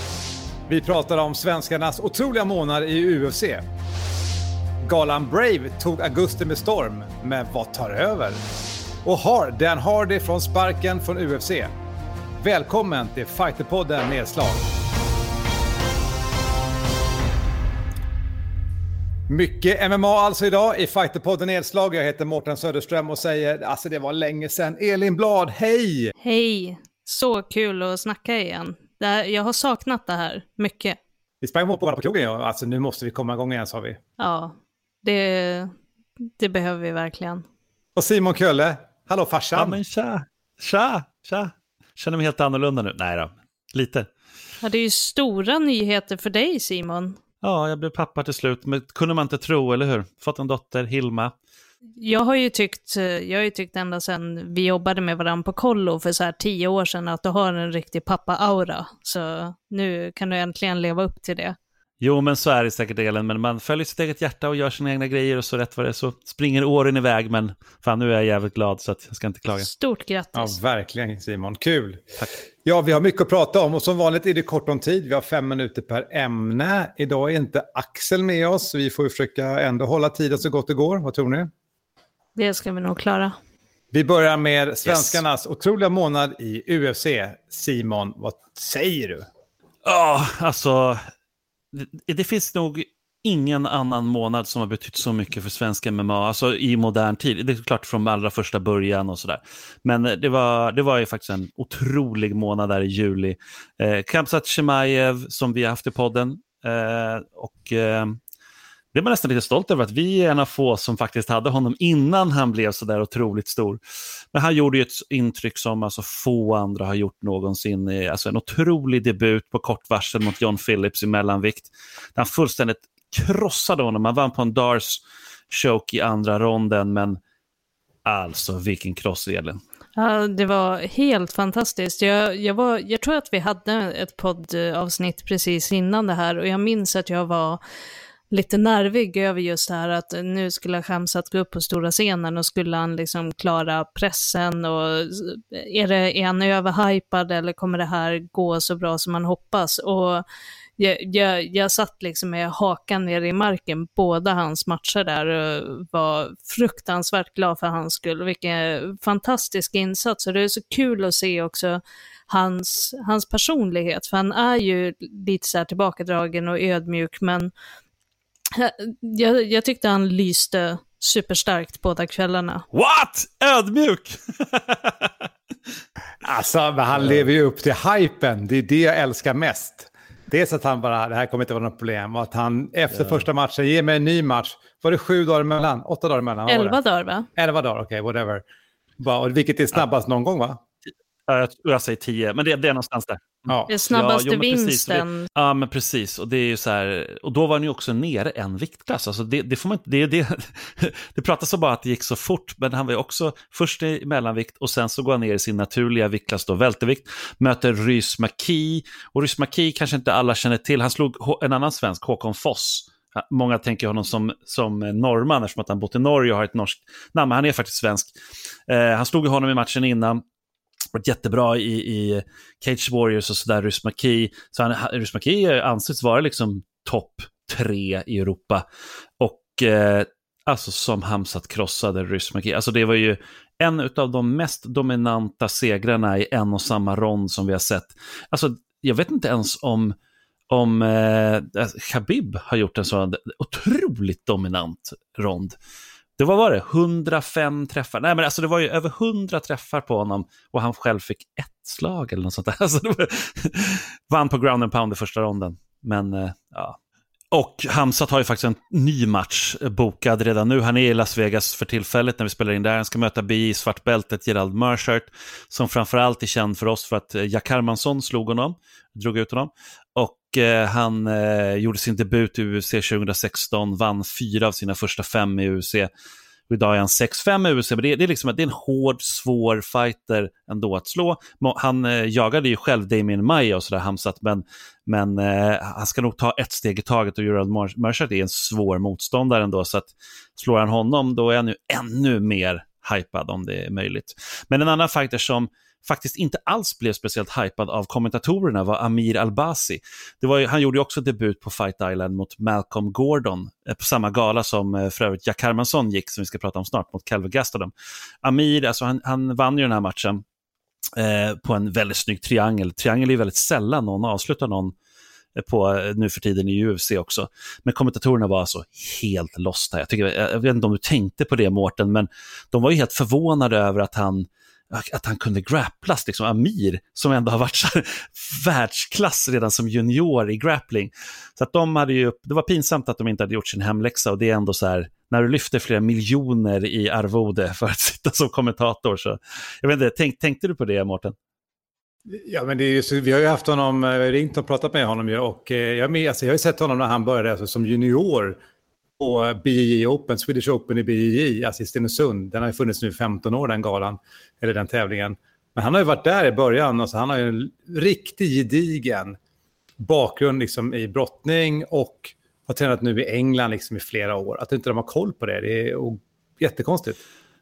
Vi pratar om svenskarnas otroliga månad i UFC. Galan Brave tog augusti med storm, men vad tar över? Och har Dan Hardy från sparken från UFC? Välkommen till Fighterpodden Nedslag. Mycket MMA alltså idag i Fighterpodden Nedslag. Jag heter Mårten Söderström och säger alltså det var länge sedan. Elin Blad, hej! Hej! Så kul att snacka igen. Här, jag har saknat det här mycket. Vi sprang på varandra på krogen, ja. alltså nu måste vi komma igång igen sa vi. Ja, det, det behöver vi verkligen. Och Simon Kölle, hallå farsan! Ja men tja, tja, tja. Känner mig helt annorlunda nu. Nej då, lite. Ja, det är ju stora nyheter för dig Simon. Ja, jag blev pappa till slut, men kunde man inte tro, eller hur? Fått en dotter, Hilma. Jag har ju tyckt, eh, jag har ju tyckt ända sedan vi jobbade med varandra på kollo för så här tio år sedan att du har en riktig pappa-aura. Så nu kan du äntligen leva upp till det. Jo, men så är det säkert delen, men man följer sitt eget hjärta och gör sina egna grejer och så rätt vad det är så springer åren iväg, men fan nu är jag jävligt glad så att jag ska inte klaga. Stort grattis. Ja, verkligen Simon. Kul. Tack. Ja, vi har mycket att prata om och som vanligt är det kort om tid. Vi har fem minuter per ämne. Idag är inte Axel med oss, så vi får ju försöka ändå hålla tiden så gott det går. Vad tror ni? Det ska vi nog klara. Vi börjar med svenskarnas otroliga månad i UFC. Simon, vad säger du? Ja, alltså, det, det finns nog ingen annan månad som har betytt så mycket för svenska MMA, alltså i modern tid. Det är klart från allra första början och sådär. Men det var, det var ju faktiskt en otrolig månad där i juli. Eh, Kamsat Chimaev som vi har haft i podden. Eh, och eh, det är man nästan lite stolt över att vi är en av få som faktiskt hade honom innan han blev så där otroligt stor. Men han gjorde ju ett intryck som alltså få andra har gjort någonsin. Alltså en otrolig debut på kort varsel mot John Phillips i mellanvikt. Han fullständigt krossade honom. Han vann på en Dars choke i andra ronden, men alltså vilken kross, Elin. Ja, det var helt fantastiskt. Jag, jag, var, jag tror att vi hade ett poddavsnitt precis innan det här och jag minns att jag var lite nervig över just det här att nu skulle Shamsat gå upp på stora scenen och skulle han liksom klara pressen och är, det, är han överhypad eller kommer det här gå så bra som man hoppas? Och jag, jag, jag satt liksom med hakan ner i marken båda hans matcher där och var fruktansvärt glad för hans skull. Vilken fantastisk insats och det är så kul att se också hans, hans personlighet, för han är ju lite så här tillbakadragen och ödmjuk, men jag, jag tyckte han lyste superstarkt båda kvällarna. What? Ödmjuk? alltså, han lever ju upp till hypen. Det är det jag älskar mest. Dels att han bara, det här kommer inte vara något problem, och att han efter ja. första matchen ger mig en ny match. Var det sju dagar emellan? Åtta dagar emellan? Elva dagar va? Elva dagar, okej, okay, whatever. Vilket är snabbast någon gång va? Jag, jag säger tio, men det, det är någonstans där. Ja. Det snabbaste ja, jo, vinsten. Det, ja, men precis. Och, det är ju så här, och då var han ju också nere en viktklass. Alltså det, det, får man, det, det, det pratas om bara att det gick så fort, men han var ju också först i mellanvikt och sen så går han ner i sin naturliga viktklass, då, vältervikt, möter Rys Maki. Och Rys Maki kanske inte alla känner till. Han slog en annan svensk, Håkon Foss. Många tänker honom som, som norrman eftersom att han bott i Norge och har ett norskt namn, men han är faktiskt svensk. Eh, han slog honom i matchen innan varit jättebra i, i Cage Warriors och sådär, Rysmaki. Så han, Rysmaki anses vara liksom topp tre i Europa. Och eh, alltså som Hamsat krossade Rysmaki. Alltså det var ju en av de mest dominanta segrarna i en och samma rond som vi har sett. Alltså jag vet inte ens om om eh, Khabib har gjort en sån otroligt dominant rond. Det var, var det, 105 träffar. Nej, men alltså det var ju över 100 träffar på honom och han själv fick ett slag eller något sånt där. Alltså var, vann på ground and pound i första ronden. Men eh, ja. Och Hamsat har ju faktiskt en ny match bokad redan nu. Han är i Las Vegas för tillfället när vi spelar in där. Han ska möta BI svartbältet Gerald Merchert, som framförallt är känd för oss för att eh, Jack Hermansson slog honom, drog ut honom. Och Eh, han eh, gjorde sin debut i UFC 2016, vann fyra av sina första fem i UFC. Och idag är han 6-5 i UFC, men det, det, är liksom, det är en hård, svår fighter ändå att slå. Han eh, jagade ju själv Damien Maya och sådär hamsat, men, men eh, han ska nog ta ett steg i taget och Gerald Merchant är en svår motståndare ändå, så att slår han honom då är han ju ännu mer hypad om det är möjligt. Men en annan fighter som faktiskt inte alls blev speciellt hypad av kommentatorerna var Amir Albasi. Det var, han gjorde också debut på Fight Island mot Malcolm Gordon eh, på samma gala som eh, för övrigt Jack Hermansson gick, som vi ska prata om snart, mot Calvin Gastelum. Amir, alltså han, han vann ju den här matchen eh, på en väldigt snygg triangel. Triangel är ju väldigt sällan någon avslutar någon eh, på nu för tiden i UFC också. Men kommentatorerna var alltså helt losta. Jag, tycker, jag vet inte om du tänkte på det Mårten, men de var ju helt förvånade över att han att han kunde grapplas, liksom Amir, som ändå har varit så världsklass redan som junior i grappling. Så att de hade ju, det var pinsamt att de inte hade gjort sin hemläxa och det är ändå så här, när du lyfter flera miljoner i arvode för att sitta som kommentator så, jag vet inte, tänk, tänkte du på det Mårten? Ja, men det är just, vi har ju haft honom, eh, ringt och pratat med honom ju, och eh, jag, alltså, jag har ju sett honom när han började alltså, som junior på BJJ Open, Swedish Open i BJJ, alltså i Stenungsund. Den har ju funnits nu i 15 år, den galan, eller den tävlingen. Men han har ju varit där i början, alltså, han har ju en riktigt gedigen bakgrund liksom, i brottning och har tränat nu i England liksom, i flera år. Att inte de har koll på det, det är jättekonstigt.